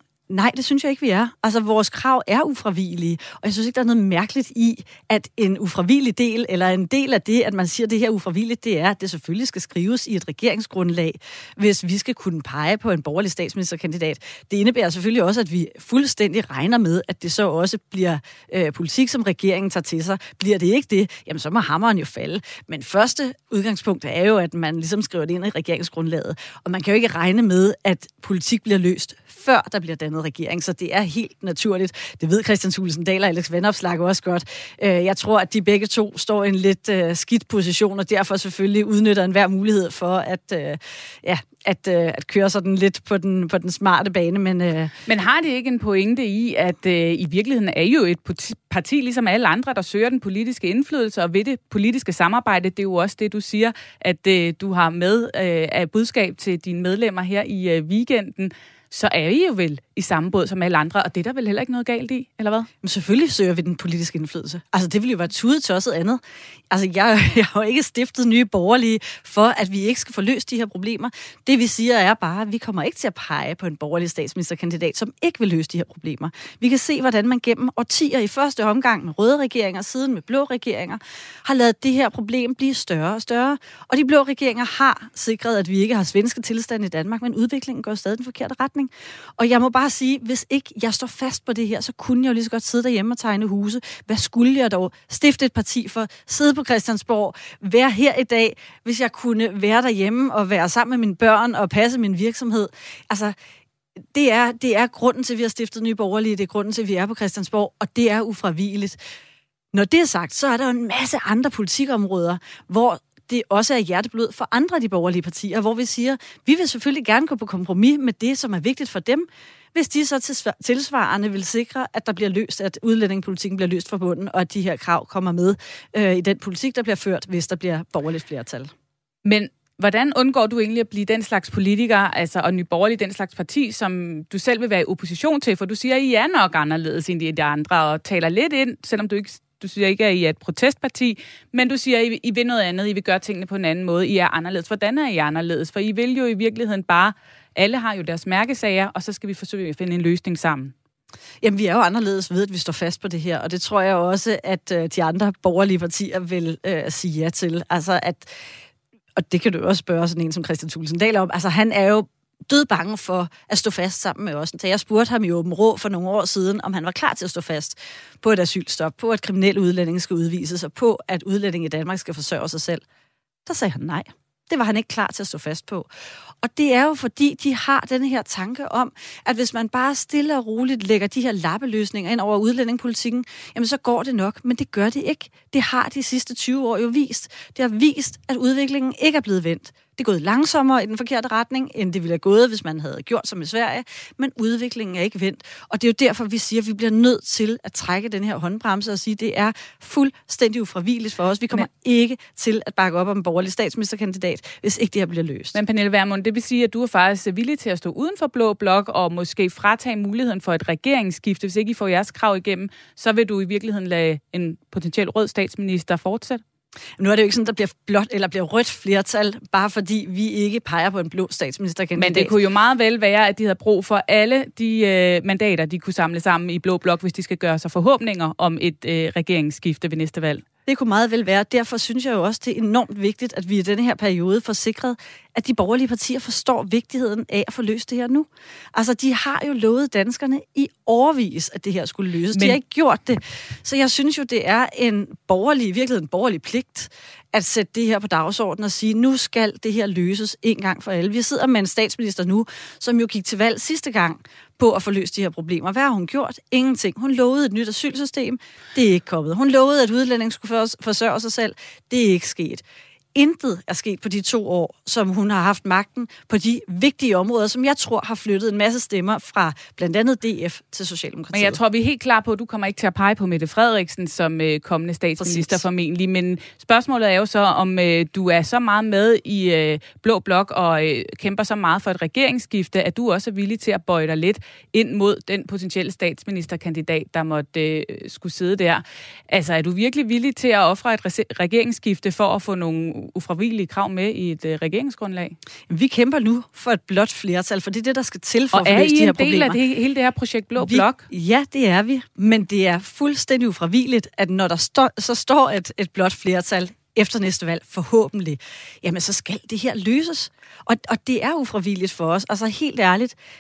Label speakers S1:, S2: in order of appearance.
S1: Nej, det synes jeg ikke, vi er. Altså, vores krav er ufravigelige, og jeg synes ikke, der er noget mærkeligt i, at en ufravigelig del, eller en del af det, at man siger, at det her ufravigeligt, det er, at det selvfølgelig skal skrives i et regeringsgrundlag, hvis vi skal kunne pege på en borgerlig statsministerkandidat. Det indebærer selvfølgelig også, at vi fuldstændig regner med, at det så også bliver øh, politik, som regeringen tager til sig. Bliver det ikke det, jamen så må hammeren jo falde. Men første udgangspunkt er jo, at man ligesom skriver det ind i regeringsgrundlaget, og man kan jo ikke regne med, at politik bliver løst, før der bliver dannet regering, så det er helt naturligt. Det ved Christian Thulesen Dahl og Alex Vandopslag også godt. Øh, jeg tror, at de begge to står i en lidt øh, skidt position, og derfor selvfølgelig udnytter enhver mulighed for at, øh, ja, at, at køre sådan lidt på den, på den smarte bane. Men,
S2: men har det ikke en pointe i, at i virkeligheden er jo et parti, ligesom alle andre, der søger den politiske indflydelse, og ved det politiske samarbejde, det er jo også det, du siger, at du har med af budskab til dine medlemmer her i weekenden så er I jo vel i samme båd som alle andre, og det er der vel heller ikke noget galt i, eller hvad?
S1: Men selvfølgelig søger vi den politiske indflydelse. Altså, det ville jo være tudet til andet. Altså, jeg, jeg har jo ikke stiftet nye borgerlige for, at vi ikke skal få løst de her problemer. Det vi siger er bare, at vi kommer ikke til at pege på en borgerlig statsministerkandidat, som ikke vil løse de her problemer. Vi kan se, hvordan man gennem årtier i første omgang med røde regeringer, siden med blå regeringer, har lavet det her problem blive større og større. Og de blå regeringer har sikret, at vi ikke har svenske tilstande i Danmark, men udviklingen går stadig den forkerte retning. Og jeg må bare sige, hvis ikke jeg står fast på det her, så kunne jeg jo lige så godt sidde derhjemme og tegne huse. Hvad skulle jeg dog stifte et parti for? Sidde på Christiansborg? Være her i dag, hvis jeg kunne være derhjemme og være sammen med mine børn og passe min virksomhed? Altså, det er, det er grunden til, at vi har stiftet Nye Borgerlige, det er grunden til, at vi er på Christiansborg, og det er ufravigeligt. Når det er sagt, så er der jo en masse andre politikområder, hvor det også er hjerteblod for andre af de borgerlige partier, hvor vi siger, vi vil selvfølgelig gerne gå på kompromis med det, som er vigtigt for dem, hvis de så tilsvarende vil sikre, at der bliver løst, at udlændingepolitikken bliver løst fra bunden, og at de her krav kommer med øh, i den politik, der bliver ført, hvis der bliver borgerligt flertal.
S2: Men Hvordan undgår du egentlig at blive den slags politiker, altså og nyborgerlig den slags parti, som du selv vil være i opposition til? For du siger, at I er nok anderledes end de andre, og taler lidt ind, selvom du ikke du siger ikke, at I er et protestparti, men du siger, at I, I vil noget andet, I vil gøre tingene på en anden måde, I er anderledes. Hvordan er I anderledes? For I vil jo i virkeligheden bare, alle har jo deres mærkesager, og så skal vi forsøge at finde en løsning sammen.
S1: Jamen, vi er jo anderledes ved, at vi står fast på det her, og det tror jeg også, at øh, de andre borgerlige partier vil øh, sige ja til. Altså, at og det kan du også spørge sådan en som Christian Thulesen Dahl om, altså han er jo død bange for at stå fast sammen med os. Så jeg spurgte ham i Åben Rå for nogle år siden, om han var klar til at stå fast på et asylstop, på at kriminelle udlændinge skal udvises, og på at udlændinge i Danmark skal forsørge sig selv. Der sagde han nej. Det var han ikke klar til at stå fast på. Og det er jo fordi, de har den her tanke om, at hvis man bare stille og roligt lægger de her lappeløsninger ind over udlændingepolitikken, jamen så går det nok. Men det gør det ikke. Det har de sidste 20 år jo vist. Det har vist, at udviklingen ikke er blevet vendt. Det er gået langsommere i den forkerte retning, end det ville have gået, hvis man havde gjort som i Sverige, men udviklingen er ikke vendt. Og det er jo derfor, vi siger, at vi bliver nødt til at trække den her håndbremse og sige, at det er fuldstændig ufravilligt for os. Vi kommer men, ikke til at bakke op om en borgerlig statsministerkandidat, hvis ikke det her bliver løst.
S2: Men Pernille Vermund, det vil sige, at du er faktisk villig til at stå uden for Blå Blok og måske fratage muligheden for et regeringsskifte. Hvis ikke I får jeres krav igennem, så vil du i virkeligheden lade en potentiel rød statsminister fortsætte?
S1: Nu er det jo ikke sådan, der bliver blot eller bliver rødt flertal, bare fordi vi ikke peger på en blå statsministerkandidat.
S2: Men det kunne jo meget vel være, at de havde brug for alle de øh, mandater, de kunne samle sammen i Blå Blok, hvis de skal gøre sig forhåbninger om et øh, regeringsskifte ved næste valg.
S1: Det kunne meget vel være. Derfor synes jeg jo også, det er enormt vigtigt, at vi i denne her periode får sikret, at de borgerlige partier forstår vigtigheden af at få løst det her nu. Altså, de har jo lovet danskerne i overvis, at det her skulle løses. Men... De har ikke gjort det. Så jeg synes jo, det er en borgerlig, i virkeligheden en borgerlig pligt, at sætte det her på dagsordenen og sige, nu skal det her løses en gang for alle. Vi sidder med en statsminister nu, som jo gik til valg sidste gang på at få løst de her problemer. Hvad har hun gjort? Ingenting. Hun lovede et nyt asylsystem. Det er ikke kommet. Hun lovede, at udlændinge skulle forsørge sig selv. Det er ikke sket intet er sket på de to år, som hun har haft magten på de vigtige områder, som jeg tror har flyttet en masse stemmer fra blandt andet DF til Socialdemokratiet.
S2: Men jeg tror, vi er helt klar på, at du kommer ikke til at pege på Mette Frederiksen som øh, kommende statsminister Præcis. formentlig. Men spørgsmålet er jo så, om øh, du er så meget med i øh, Blå Blok og øh, kæmper så meget for et regeringsskifte, at du også er villig til at bøje dig lidt ind mod den potentielle statsministerkandidat, der måtte øh, skulle sidde der. Altså, er du virkelig villig til at ofre et regeringsskifte for at få nogle ufravigelige krav med i et uh, regeringsgrundlag?
S1: Vi kæmper nu for et blot flertal, for det er det, der skal til for og at løse de her problemer.
S2: Og er I en del af det, hele det her projekt Blå
S1: vi,
S2: Blok?
S1: Ja, det er vi. Men det er fuldstændig ufravigeligt, at når der står, så står et, et blot flertal efter næste valg, forhåbentlig, jamen så skal det her løses. Og, og det er ufravilligt for os. Altså helt ærligt,